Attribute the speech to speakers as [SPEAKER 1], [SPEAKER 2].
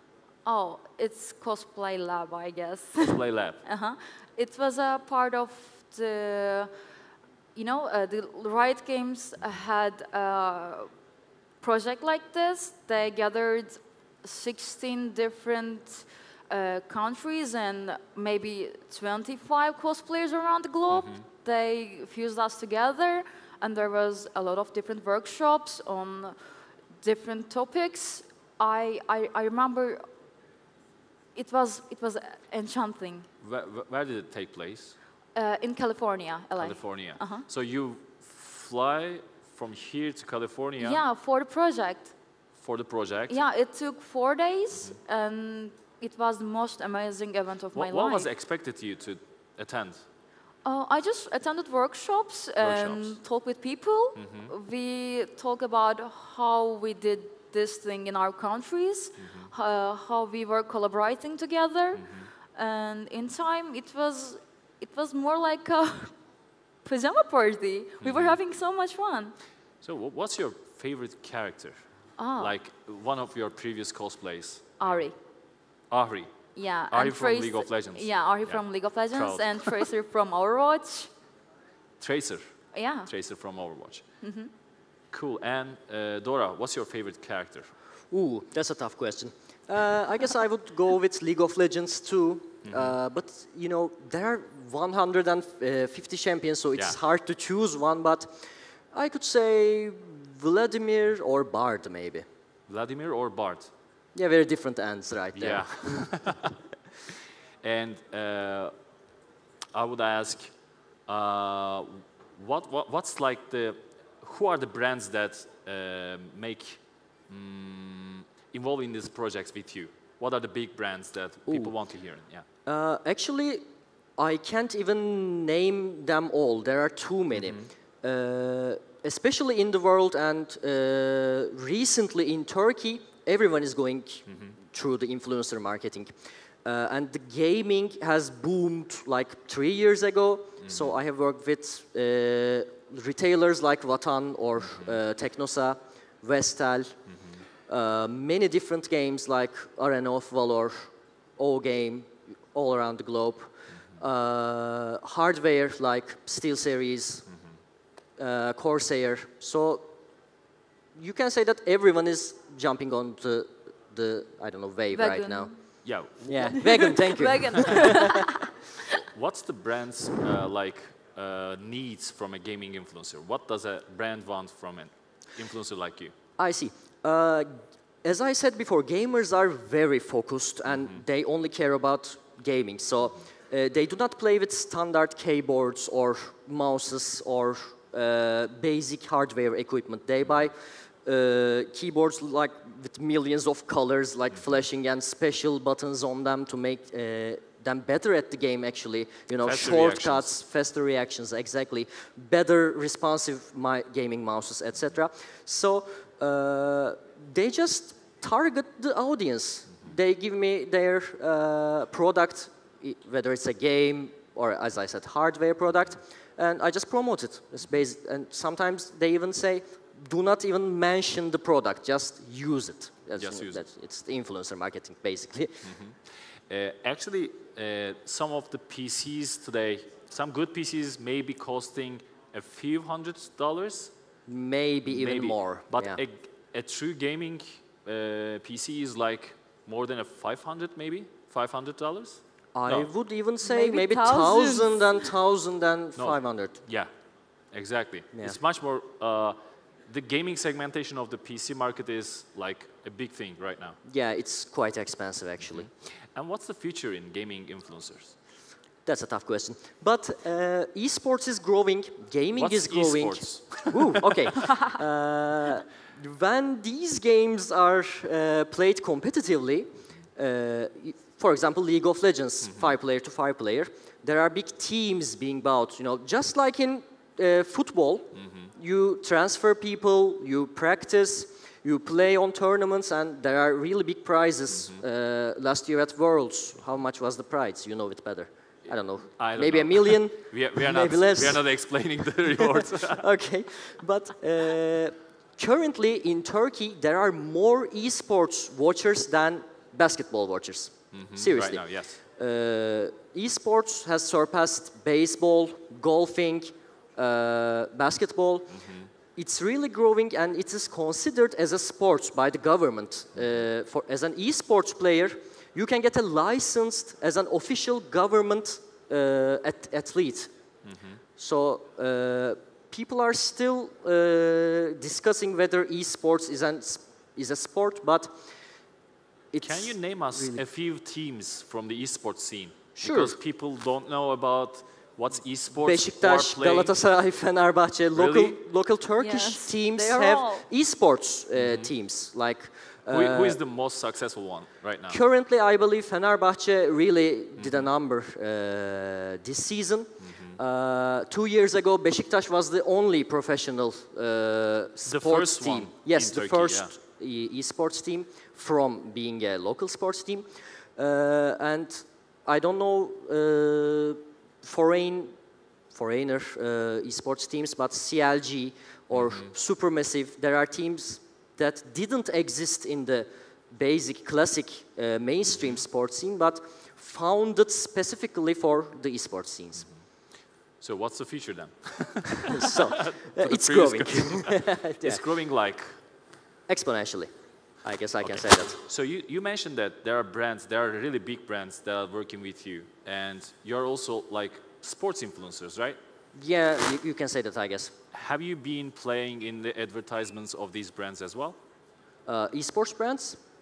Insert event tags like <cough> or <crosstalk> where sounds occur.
[SPEAKER 1] oh it's cosplay lab i guess
[SPEAKER 2] Cosplay Lab. <laughs>
[SPEAKER 1] Uh-huh. It was a part of the, you know, uh, the Riot Games had a project like this. They gathered 16 different uh, countries and maybe 25 cosplayers around the globe. They fused us together, and there was a lot of different workshops on different topics. I, I, I remember it was, it was enchanting.
[SPEAKER 2] Where, where did it take place?
[SPEAKER 1] Uh, in California, LA.
[SPEAKER 2] California.
[SPEAKER 1] Uh-huh.
[SPEAKER 2] So you fly from here to California
[SPEAKER 1] Yeah, for the project.
[SPEAKER 2] for the project.
[SPEAKER 1] Yeah, it took four days, and it was the most amazing event of my
[SPEAKER 2] life. what was expected you to attend?
[SPEAKER 1] Uh, I just attended workshops and
[SPEAKER 2] Workshops. Mm-hmm.
[SPEAKER 1] talked with people. We talk about how we did this thing in our countries,
[SPEAKER 2] Mm-hmm.
[SPEAKER 1] uh, how we were collaborating together, and in time it was it was more like a <laughs> pajama party. We were
[SPEAKER 2] Mm-hmm.
[SPEAKER 1] having so much fun.
[SPEAKER 2] So what's your favorite character?
[SPEAKER 1] Ah.
[SPEAKER 2] Like one of your previous cosplays?
[SPEAKER 1] Ari.
[SPEAKER 2] Ahri.
[SPEAKER 1] Yeah.
[SPEAKER 2] Ahri
[SPEAKER 1] and
[SPEAKER 2] from
[SPEAKER 1] Trace-
[SPEAKER 2] League of Legends.
[SPEAKER 1] Yeah, Ahri
[SPEAKER 2] Yeah.
[SPEAKER 1] from League of Legends
[SPEAKER 2] Proud.
[SPEAKER 1] and <laughs> Tracer from Overwatch.
[SPEAKER 2] Tracer.
[SPEAKER 1] Yeah.
[SPEAKER 2] Tracer from Overwatch.
[SPEAKER 1] Mm-hmm.
[SPEAKER 2] Cool. And uh, Dora, what's your favorite character?
[SPEAKER 3] Ooh, that's a tough question. Uh, I guess I would go with League of Legends too. Uh, but you know, there are 150 champions, so it's
[SPEAKER 2] Yeah.
[SPEAKER 3] hard to choose one. But I could say Vladimir or Bard, maybe.
[SPEAKER 2] Vladimir or Bart?
[SPEAKER 3] Yeah, very different ends right there.
[SPEAKER 2] Yeah. <laughs> and uh, I would ask, uh, what, what, what's like the, who are the brands that uh, make, mm, involved in these projects with you? What are the big brands that people want to hear? Yeah.
[SPEAKER 3] Uh, actually, I can't even name them all. There are too many. Uh, especially in the world and uh, recently in Turkey, everyone is going through the influencer marketing. Uh, and the gaming has boomed like three years ago. So I have worked with uh, retailers like Vatan or uh, Teknosa, Vestel, uh, many different games like Arena of Valor, O Game, all around the globe. Uh, hardware like SteelSeries, uh, Corsair. So you can say that everyone is jumping on the, the I don't know, wave right now.
[SPEAKER 2] Yeah.
[SPEAKER 3] Yeah, vegan, thank you.
[SPEAKER 1] Wagon. <laughs>
[SPEAKER 2] What's the brand's uh, like uh, needs from a gaming influencer? What does a brand want from an influencer like you?
[SPEAKER 3] I see. Uh, as I said before, gamers are very focused and they only care about gaming. So uh, they do not play with standard keyboards or mouses or uh, basic hardware equipment. They buy uh, keyboards like with millions of colors, like flashing and special buttons on them to make uh, them better at the game. Actually, you know,
[SPEAKER 2] Faster
[SPEAKER 3] shortcuts
[SPEAKER 2] reactions.
[SPEAKER 3] faster reactions, exactly, better responsive mi- gaming mouses, etc. So uh, they just target the audience. They give me their uh, product, whether it's a game or, as I said, hardware product, and I just promote it. It's based, and sometimes they even say, "Do not even mention the product; just use it." That's,
[SPEAKER 2] Just use it.
[SPEAKER 3] It's influencer marketing, basically. <laughs>
[SPEAKER 2] Uh, actually, uh, some of the PCs today, some good PCs may be costing a few hundred dollars,
[SPEAKER 3] Maybe even
[SPEAKER 2] maybe.
[SPEAKER 3] more.
[SPEAKER 2] But
[SPEAKER 3] yeah.
[SPEAKER 2] a, a true gaming uh, PC is like more than a 500 maybe, 500 dollars.
[SPEAKER 3] I
[SPEAKER 2] No.
[SPEAKER 3] would even say
[SPEAKER 1] Maybe
[SPEAKER 3] maybe,
[SPEAKER 1] thousands.
[SPEAKER 3] thousand and thousand and
[SPEAKER 2] No.
[SPEAKER 3] five hundred.
[SPEAKER 2] Yeah, exactly.
[SPEAKER 3] Yeah.
[SPEAKER 2] It's much more. Uh, the gaming segmentation of the PC market is like a big thing right now.
[SPEAKER 3] Yeah, it's quite expensive actually.
[SPEAKER 2] And what's the future in gaming influencers?
[SPEAKER 3] That's a tough question. But uh, esports is growing, gaming
[SPEAKER 2] What's
[SPEAKER 3] is growing.
[SPEAKER 2] esports? <laughs>
[SPEAKER 3] Ooh, okay. uh, when these games are uh, played competitively, uh, for example, League of Legends, five player to five player, there are big teams being built. You know, just like in uh, football, you transfer people, you practice, you play on tournaments, and there are really big prizes. Uh, last year at Worlds, how much was the prize? You know it better. I don't know.
[SPEAKER 2] I don't
[SPEAKER 3] Maybe a million. <laughs>
[SPEAKER 2] We are, we are not.
[SPEAKER 3] maybe less.
[SPEAKER 2] We are not explaining the <laughs> rewards. <laughs>
[SPEAKER 3] okay, but uh, currently in Turkey there are more esports watchers than basketball watchers. Seriously,
[SPEAKER 2] right now, yes.
[SPEAKER 3] uh, esports has surpassed baseball, golfing, uh, basketball. It's really growing, and it is considered as a sport by the government. Uh, for as an esports player, you can get a licensed as an official government uh, at, athlete. So uh, people are still uh, discussing whether esports is an is a sport, but it's
[SPEAKER 2] Can you name us
[SPEAKER 3] really-
[SPEAKER 2] a few teams from the esports scene?
[SPEAKER 3] Sure.
[SPEAKER 2] Because people don't know about what's esports.
[SPEAKER 3] Beşiktaş,
[SPEAKER 2] or playing.
[SPEAKER 3] Local, Fenerbahçe, local
[SPEAKER 2] Really?
[SPEAKER 3] local Turkish
[SPEAKER 1] Yes,
[SPEAKER 3] teams
[SPEAKER 1] they are
[SPEAKER 3] have
[SPEAKER 1] all.
[SPEAKER 3] esports uh, teams. Like
[SPEAKER 2] Who, who
[SPEAKER 3] uh,
[SPEAKER 2] the most successful one right now?
[SPEAKER 3] currently, I believe Fenerbahçe really did a number uh, this season. Uh, two years ago, Beşiktaş was the only professional uh, sports
[SPEAKER 2] first
[SPEAKER 3] team.
[SPEAKER 2] one
[SPEAKER 3] yes, the
[SPEAKER 2] Turkey,
[SPEAKER 3] first e- esports team from being a local sports team. Uh, and I don't know uh, foreign foreigner uh, esports teams, but CLG or Supermassive, there are teams that didn't exist in the basic classic uh, mainstream sports scene, but founded specifically for the esports scenes.
[SPEAKER 2] So what's the future then? <laughs>
[SPEAKER 3] so <laughs> uh, it's
[SPEAKER 2] previous
[SPEAKER 3] growing <laughs>
[SPEAKER 2] It's growing like.
[SPEAKER 3] exponentially. I guess I can say that.
[SPEAKER 2] So you, you mentioned that there are brands, there are really big brands that are working with you, and you're also like sports influencers, right?
[SPEAKER 3] Yeah, you, you can say that, I guess.
[SPEAKER 2] Have you been playing in the advertisements of these brands as well?
[SPEAKER 3] Uh, esports brands?